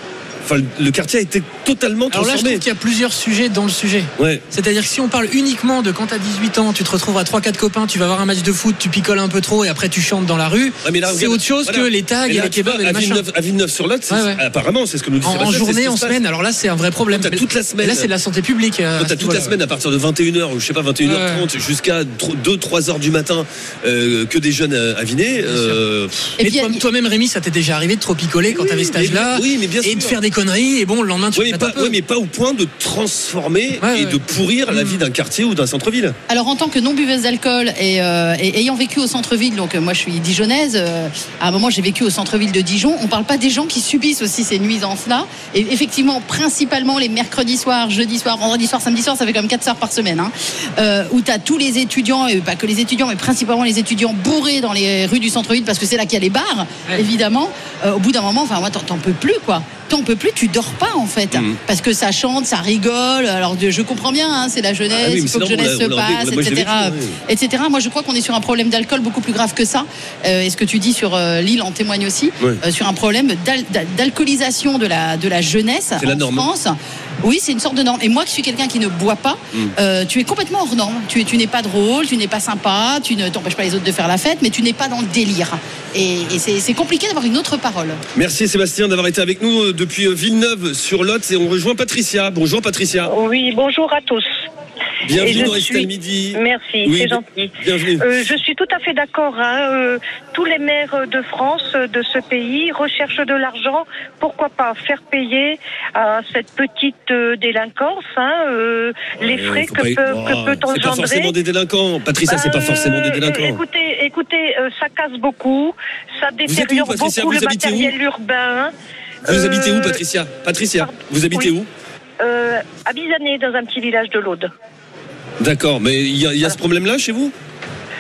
Enfin, le quartier a été totalement Alors là, je transformé. trouve qu'il y a plusieurs sujets dans le sujet. Ouais. C'est-à-dire que si on parle uniquement de quand t'as 18 ans, tu te retrouves à 3-4 copains, tu vas voir un match de foot, tu picoles un peu trop et après tu chantes dans la rue, Ouais, c'est autre chose voilà. que les tags et, là, les tu kebabs et les machins. À Villeneuve-sur-Lot, c'est- Ouais, ouais. apparemment, c'est ce que nous dit En, journée, en semaine, alors là c'est un vrai problème. T'as toute la semaine. Là c'est de la santé publique. euh, Toi, à t'as toute la semaine à partir de 21h ou je sais pas 21h30 jusqu'à 2-3 heures du matin euh, que des jeunes à Vinet. euh, pff, Et toi-même, Rémi, ça t'est déjà arrivé de trop picoler quand t'avais cet âge-là oui, mais bien et de sûr. faire des conneries et bon, le lendemain tu oui, mais pas, un peu. oui, mais pas au point de transformer Ouais, et ouais. de pourrir la vie d'un quartier ou d'un centre-ville. Alors en tant que non buveuse d'alcool et, euh, et ayant vécu au centre-ville, donc euh, moi je suis dijonnaise, euh, à un moment j'ai vécu au centre-ville de Dijon, on parle pas des gens qui subissent aussi ces nuisances-là. Et effectivement, principalement les mercredis soirs, jeudi soir, vendredi soir, samedi soir, ça fait quand même 4 heures par semaine, hein, euh, où tu as tous les étudiants, et pas que les étudiants, mais principalement les étudiants bourrés dans les rues du centre-ville, parce que c'est là qu'il y a les bars, Ouais. évidemment. Euh, au bout d'un moment, enfin moi t'en peux plus quoi. T'en peux plus, tu dors pas en fait, Mhm. parce que ça chante, ça rigole. Alors je comprends bien, hein, c'est la jeunesse, Ah oui, mais il faut que jeunesse se passe, etc. etc. Moi, je crois qu'on est sur un problème d'alcool beaucoup plus grave que ça. Euh, et ce que tu dis sur euh, l'île en témoigne aussi. Euh, sur un problème d'al- d'al- d'alcoolisation de la, de la jeunesse C'est la en norme. France? Oui, c'est une sorte de norme. Et moi, qui suis quelqu'un qui ne boit pas, Mm. euh, tu es complètement hors norme. Tu, es- tu n'es pas drôle, tu n'es pas sympa, tu ne t'empêches pas les autres de faire la fête, mais tu n'es pas dans le délire. Et, et c'est c'est compliqué d'avoir une autre parole. Merci Sébastien d'avoir été avec nous euh, depuis euh, Villeneuve-sur-Lot et on rejoint Patricia. Bonjour Patricia. Oui, bonjour à tous. Bienvenue dans suis- Midi. Merci, Oui, c'est gentil. Bienvenue. Euh, je suis tout à fait d'accord. hein, euh, tous les maires de France, euh, de ce pays, recherchent de l'argent. Pourquoi pas faire payer à cette petite euh, délinquance hein, euh, les frais que peut, Oh, que peut C'est pas engendrer. forcément des délinquants. Patricia, c'est pas forcément des délinquants. Écoutez, écoutez, euh, ça casse beaucoup, ça êtes où, détériore Patricia? beaucoup Vous le habitez où? matériel urbain. Vous habitez où Patricia? Patricia, vous habitez Oui. où? Euh, à Bizané, dans un petit village de l'Aude. D'accord, mais il y, a- y a ce problème-là chez vous?